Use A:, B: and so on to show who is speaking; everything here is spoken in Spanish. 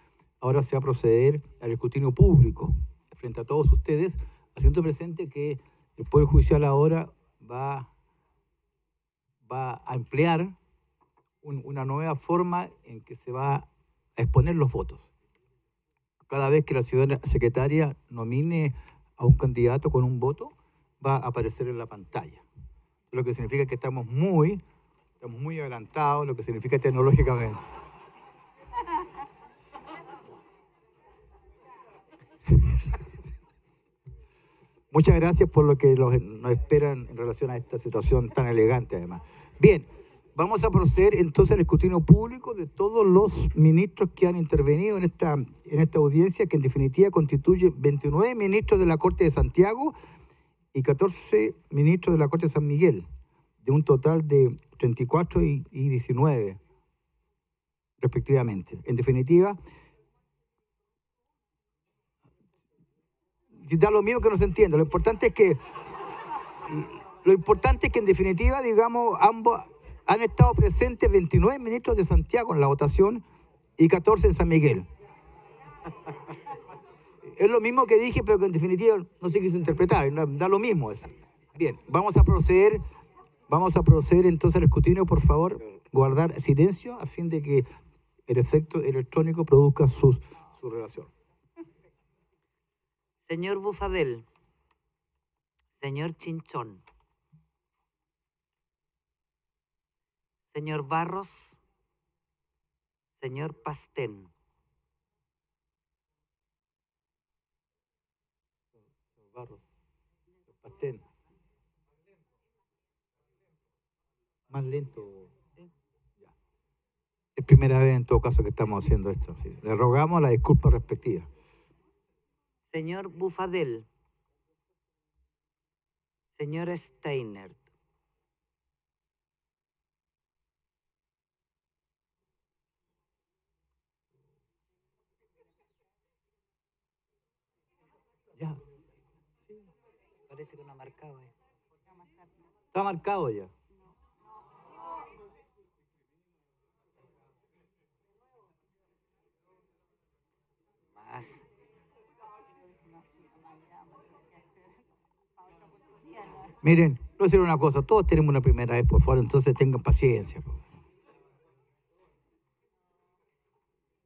A: ahora se va a proceder al escrutinio público frente a todos ustedes, haciendo presente que el Poder Judicial ahora va, va a emplear una nueva forma en que se va a exponer los votos. Cada vez que la ciudadana secretaria nomine a un candidato con un voto, va a aparecer en la pantalla. Lo que significa que estamos muy, estamos muy adelantados, lo que significa tecnológicamente. Muchas gracias por lo que nos esperan en relación a esta situación tan elegante además. Bien, vamos a proceder entonces al escrutinio público de todos los ministros que han intervenido en esta, en esta audiencia, que en definitiva constituye 29 ministros de la Corte de Santiago y 14 ministros de la Corte de San Miguel, de un total de 34 y, y 19, respectivamente. En definitiva, da lo mismo que no se entienda. Lo importante es que, lo importante es que en definitiva, digamos, ambos han estado presentes 29 ministros de Santiago en la votación y 14 en San Miguel. Es lo mismo que dije, pero que en definitiva no se quiso interpretar, da lo mismo eso. Bien, vamos a proceder, vamos a proceder entonces al escrutinio, por favor, guardar silencio a fin de que el efecto electrónico produzca su, su relación.
B: Señor Bufadel. Señor Chinchón. Señor Barros. Señor Pastén.
A: Barros. Pastén. Más lento. Es primera vez en todo caso que estamos haciendo esto. Le rogamos la disculpa respectiva.
B: Señor Bufadel. Señor Steinert.
A: Ya.
B: Parece que no ha marcado ahí.
A: Está marcado ya.
B: Más.
A: Miren, a decir una cosa, todos tenemos una primera vez por favor, entonces tengan paciencia.